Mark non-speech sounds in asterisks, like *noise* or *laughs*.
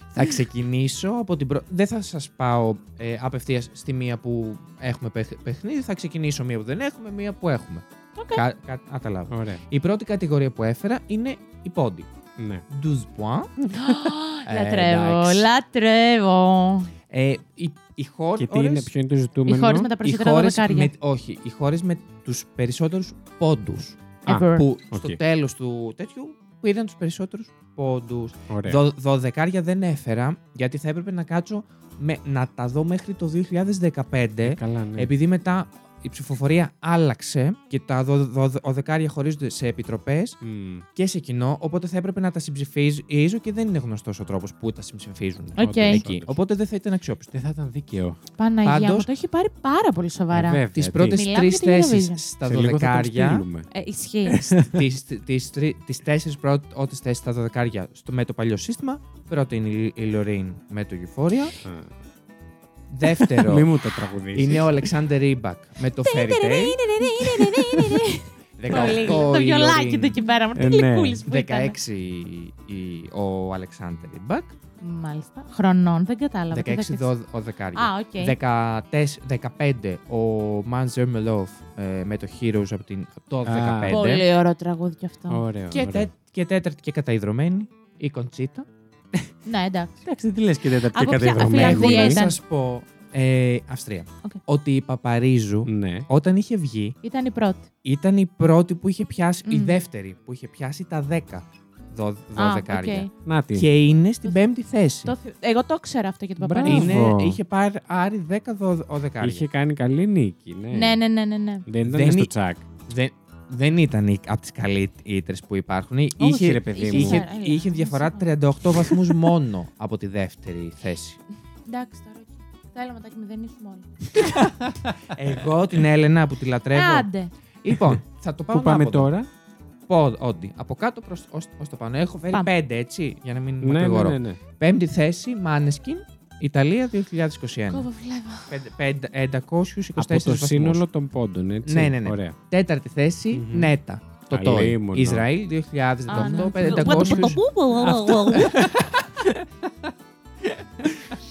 Θα ξεκινήσω από την πρώτη. Δεν θα σας πάω ε, απευθεία στη μία που έχουμε παιχ- παιχνίδι. Θα ξεκινήσω μία που δεν έχουμε, μία που έχουμε. Οκ. Κα, κα, καταλάβω. Ωραία. Η πρώτη κατηγορία που έφερα είναι η πόντι. Ναι. 12 points. Ε, Λατρεύω, εντάξει. λατρεύω. Ε, οι, οι χώρες, Και τι είναι, ποιο είναι το ζητούμενο. Οι χώρε με τα οι περισσότερα χώρες δεκάρια. με, όχι, οι χώρες με τους περισσότερους πόντους. Α, Ever. που οκ. στο τέλος του τέτοιου που είδαν τους περισσότερους πόντους. Ωραία. Δο, δωδεκάρια δεν έφερα, γιατί θα έπρεπε να κάτσω με, να τα δω μέχρι το 2015, Καλά, ναι. επειδή μετά η ψηφοφορία άλλαξε και τα δω, δω, δωδεκάρια χωρίζονται σε επιτροπές Μμ. και σε κοινό, οπότε θα έπρεπε να τα συμψηφίζω και δεν είναι γνωστός ο τρόπος που τα συμψηφίζουν. Οκ. Όντως, Εκεί. όντως. Οπότε δεν θα ήταν αξιόπιστο. Δεν θα ήταν δίκαιο. Παναγία μου, Πάντως- το έχει πάρει πάρα πολύ σοβαρά. Ε, βέβαια, Τι τι. πρώτε Μιλάμε τρει για την θέσει Eurovision. στα Σε λίγο θα τον δωδεκάρια. στείλουμε. Ε, ισχύει. Τι τέσσερι πρώτε θέσει στα δωδεκάρια στο- με το παλιό σύστημα. Πρώτη είναι η- η Λωρίν με το Euphoria. Α. *laughs* Μη Δεύτερο μου το τραγουδίσεις. είναι ο Αλεξάνδρ Ρίμπακ με το Fairy Tail. Πολύ. 18 Το η βιολάκι Λωρίν. του εκεί πέρα μου. Ε, Τι ναι. γλυκούλης που ήταν. 16 η- ο Αλεξάνδρ Ρίμπακ. Μάλιστα. Χρονών, δεν κατάλαβα. Τι 16 δεκαέξι. δω- ο δεκάρια. Α, οκ. 14 15 ο Μάντζερ Μελόφ με το Heroes από την, το 15. Πολύ ωραίο τραγούδι κι αυτό. Ωραίο. Και, ωραίο. τέ- και τέταρτη και καταϊδρωμένη, η Κοντσίτα. Ναι, εντάξει. Εντάξει, δεν τη λε και τέταρτη Από ποια- κατεδρομένη. Φιλανδία Εγώ ήταν. να σα πω. Ε, Αυστρία. Οκ. Ότι η Παπαρίζου Ναι. όταν είχε βγει Ήταν η πρώτη. ήταν η πρώτη που είχε πιάσει, η Μμμ. δεύτερη που είχε πιάσει τα 10 δω, Α, δωδεκάρια. οκ. Να τη. Και είναι στην πέμπτη θέση. Το θυ- Εγώ το ξέρω αυτό για την Μπράβο. Παπαρίζου. Είναι, Μπράβο. είχε πάρει άρι 10 δωδεκάρια. Είχε κάνει καλή νίκη. Ναι, ναι, ναι, ναι. ναι. Δεν Δεν ήταν στο εί- τσακ. Δεν, δεν ήταν από τι καλύτερε που υπάρχουν. είχε, ρε παιδί είχε- μου. είχε, Έλα, είχε διαφορά 38 βαθμού μόνο από τη δεύτερη *laughs* θέση. Εντάξει τώρα. Θέλω να τα εκμηδενίσουμε όλα. Εγώ την Έλενα που τη λατρεύω. Άντε. λοιπόν, θα το πάω Πού πάμε ανάποδα. τώρα. Πόδ, όντι. Από κάτω προς, ως, ως το πάνω. Έχω φέρει Πάμε. πέντε, έτσι, για να μην με Ναι, ναι, κατηγορώ. ναι, ναι. Πέμπτη θέση, Μάνεσκιν, Ιταλία 2021. Κόβω βλέμμα. Πέντε- πέντε- 524 Από το βαθμούς. σύνολο των πόντων, έτσι. Ναι, ναι, ναι. Ωραία. Τέταρτη θέση, Μμμ. Νέτα. Το τόι. Αλίμονο. Ισραήλ Α, ναι. 2018, Που- που- 500 που- που- που-